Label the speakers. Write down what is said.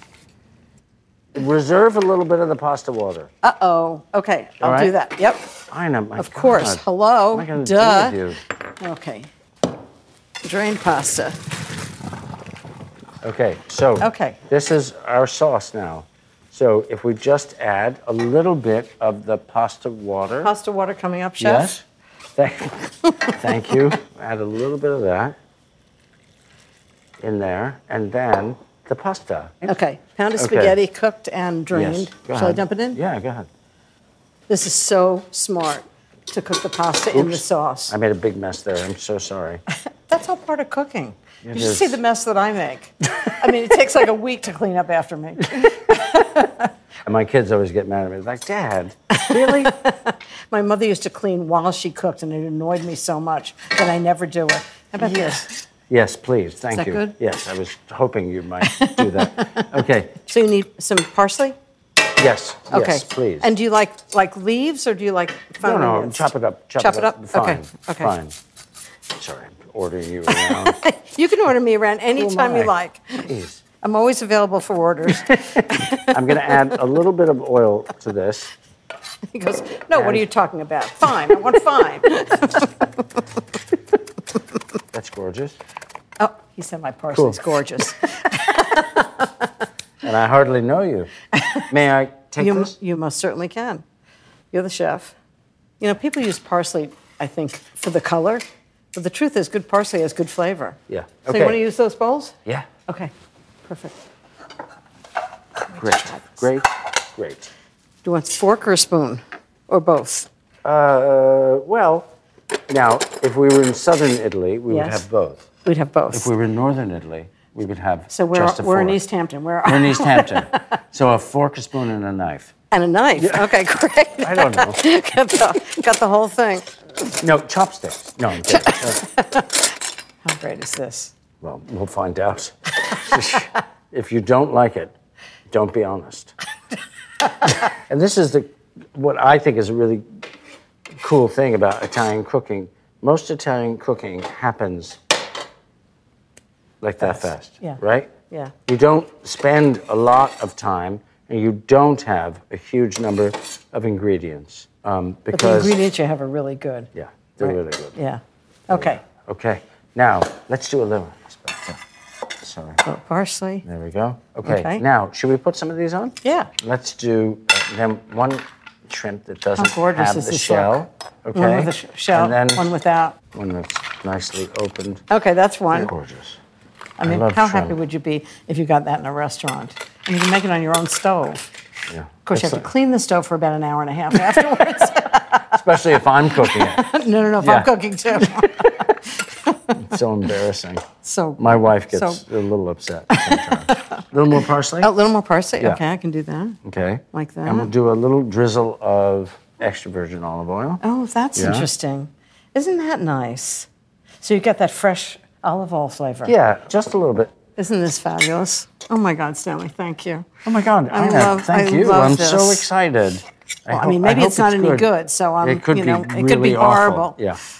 Speaker 1: Reserve a little bit of the pasta water.
Speaker 2: Uh oh. Okay, I'll
Speaker 1: All
Speaker 2: do
Speaker 1: right.
Speaker 2: that. Yep.
Speaker 1: Ina, my
Speaker 2: Of course.
Speaker 1: God.
Speaker 2: Hello.
Speaker 1: What am I gonna
Speaker 2: Duh.
Speaker 1: Do with you?
Speaker 2: Okay. Drain pasta.
Speaker 1: Okay, so
Speaker 2: Okay.
Speaker 1: this is our sauce now. So if we just add a little bit of the pasta water.
Speaker 2: Pasta water coming up, chef.
Speaker 1: Yes. Thank, thank you. Add a little bit of that in there, and then the pasta.
Speaker 2: Okay. Pound of
Speaker 1: Okay.
Speaker 2: spaghetti cooked and
Speaker 1: Yes.
Speaker 2: drained.
Speaker 1: go
Speaker 2: Shall I
Speaker 1: ahead.
Speaker 2: dump it in?
Speaker 1: Yeah, go ahead.
Speaker 2: This is so smart to cook the pasta in the
Speaker 1: Oops.
Speaker 2: sauce.
Speaker 1: I made a big mess there. I'm so sorry.
Speaker 2: That's all part of cooking. You
Speaker 1: It
Speaker 2: should see
Speaker 1: is.
Speaker 2: the mess that I make. I mean, it takes like a week to clean up after me.
Speaker 1: And my kids always get mad at me. They're Like, Dad, really?
Speaker 2: My mother used to clean while she cooked, and it annoyed me so much that I never do it. How about this?
Speaker 1: yes, please. Thank
Speaker 2: that
Speaker 1: you.
Speaker 2: good?
Speaker 1: Yes, I was hoping you might do that. Okay.
Speaker 2: So you need some parsley?
Speaker 1: Yes.
Speaker 2: Okay.
Speaker 1: Yes, please.
Speaker 2: And do you like like leaves or do you like
Speaker 1: No,
Speaker 2: finely
Speaker 1: no,
Speaker 2: minced?
Speaker 1: chop it up. Chop,
Speaker 2: Chop it up?
Speaker 1: Fine.
Speaker 2: Okay, okay.
Speaker 1: Fine. Sorry, I'm ordering you around.
Speaker 2: You can order me around anytime you
Speaker 1: my.
Speaker 2: like.
Speaker 1: Jeez.
Speaker 2: I'm always available for orders.
Speaker 1: I'm going to add a little bit of oil to this.
Speaker 2: He goes, No, what are you talking about? Fine, I want fine.
Speaker 1: That's gorgeous.
Speaker 2: oh, he said my parsley's
Speaker 1: Cool.
Speaker 2: gorgeous.
Speaker 1: And I hardly know you. May I take
Speaker 2: You,
Speaker 1: this?
Speaker 2: you most certainly can. You're the chef. You know, people use parsley, I think, for the color, but the truth is, good parsley has good flavor.
Speaker 1: Yeah.
Speaker 2: So you want to
Speaker 1: Okay.
Speaker 2: use those bowls?
Speaker 1: Yeah.
Speaker 2: Okay, perfect.
Speaker 1: Great. Great. Great.
Speaker 2: Do you want fork or spoon, or both?
Speaker 1: Uh, well, now, if we were in southern Italy, we would
Speaker 2: Yes.
Speaker 1: have both.
Speaker 2: We'd have both.
Speaker 1: If we were in northern Italy, we would have
Speaker 2: so we're,
Speaker 1: just a
Speaker 2: we're in
Speaker 1: fork.
Speaker 2: East Hampton. We're,
Speaker 1: We're in East Hampton. so a fork, a spoon, and a knife.
Speaker 2: and a knife. Okay, great.
Speaker 1: I don't know.
Speaker 2: got, the, got the whole thing.
Speaker 1: No, chopsticks. No, I'm kidding.
Speaker 2: How great is this?
Speaker 1: Well, we'll find out. if you don't like it, don't be honest. and this is the what I think is a really cool thing about Italian cooking. Most Italian cooking happens like that fast,
Speaker 2: yeah.
Speaker 1: right?
Speaker 2: Yeah.
Speaker 1: You don't spend a lot of time, and you don't have a huge number of ingredients um,
Speaker 2: But the
Speaker 1: because
Speaker 2: ingredients you have are really good.
Speaker 1: yeah, they're
Speaker 2: Right.
Speaker 1: really good.
Speaker 2: Yeah. Okay.
Speaker 1: Okay, now let's do a little. Sorry.
Speaker 2: Oh, parsley.
Speaker 1: There we go. Okay,
Speaker 2: Okay.
Speaker 1: now, should we put some of these on?
Speaker 2: Yeah.
Speaker 1: Let's do uh, then one shrimp that doesn't
Speaker 2: How gorgeous
Speaker 1: have
Speaker 2: is
Speaker 1: the
Speaker 2: this
Speaker 1: shell. Okay.
Speaker 2: One with a sh- shell,
Speaker 1: And then
Speaker 2: one without.
Speaker 1: one that's nicely opened.
Speaker 2: Okay, that's one.
Speaker 1: Gorgeous.
Speaker 2: I mean,
Speaker 1: love
Speaker 2: how
Speaker 1: shrimp.
Speaker 2: happy would you be if you got that in a restaurant? And you can make it on your own stove.
Speaker 1: Yeah.
Speaker 2: Of course, you have to clean the stove for about an hour and a half afterwards.
Speaker 1: Especially if I'm cooking it.
Speaker 2: no, no, no, if
Speaker 1: Yeah.
Speaker 2: I'm cooking too.
Speaker 1: It's so embarrassing.
Speaker 2: So
Speaker 1: My wife gets
Speaker 2: So-
Speaker 1: a little upset sometimes. a little more parsley?
Speaker 2: a little more parsley.
Speaker 1: Yeah.
Speaker 2: Okay, I can do that.
Speaker 1: Okay.
Speaker 2: Like
Speaker 1: And we'll
Speaker 2: that.
Speaker 1: do a little drizzle of extra virgin olive oil.
Speaker 2: Oh, that's
Speaker 1: Yeah.
Speaker 2: interesting. Isn't that nice? So you get that fresh olive oil flavor.
Speaker 1: Yeah, just a little bit.
Speaker 2: Isn't this fabulous? Oh my God, Stanley, thank you.
Speaker 1: Oh my God,
Speaker 2: I
Speaker 1: Ina,
Speaker 2: love-
Speaker 1: thank
Speaker 2: I
Speaker 1: you.
Speaker 2: love
Speaker 1: I'm so
Speaker 2: this.
Speaker 1: excited.
Speaker 2: Well, I,
Speaker 1: hope-
Speaker 2: mean, maybe
Speaker 1: hope
Speaker 2: it's not any good, so I'm,
Speaker 1: it could
Speaker 2: Um, you know,
Speaker 1: be
Speaker 2: it could be
Speaker 1: really awful.
Speaker 2: horrible.
Speaker 1: Yeah.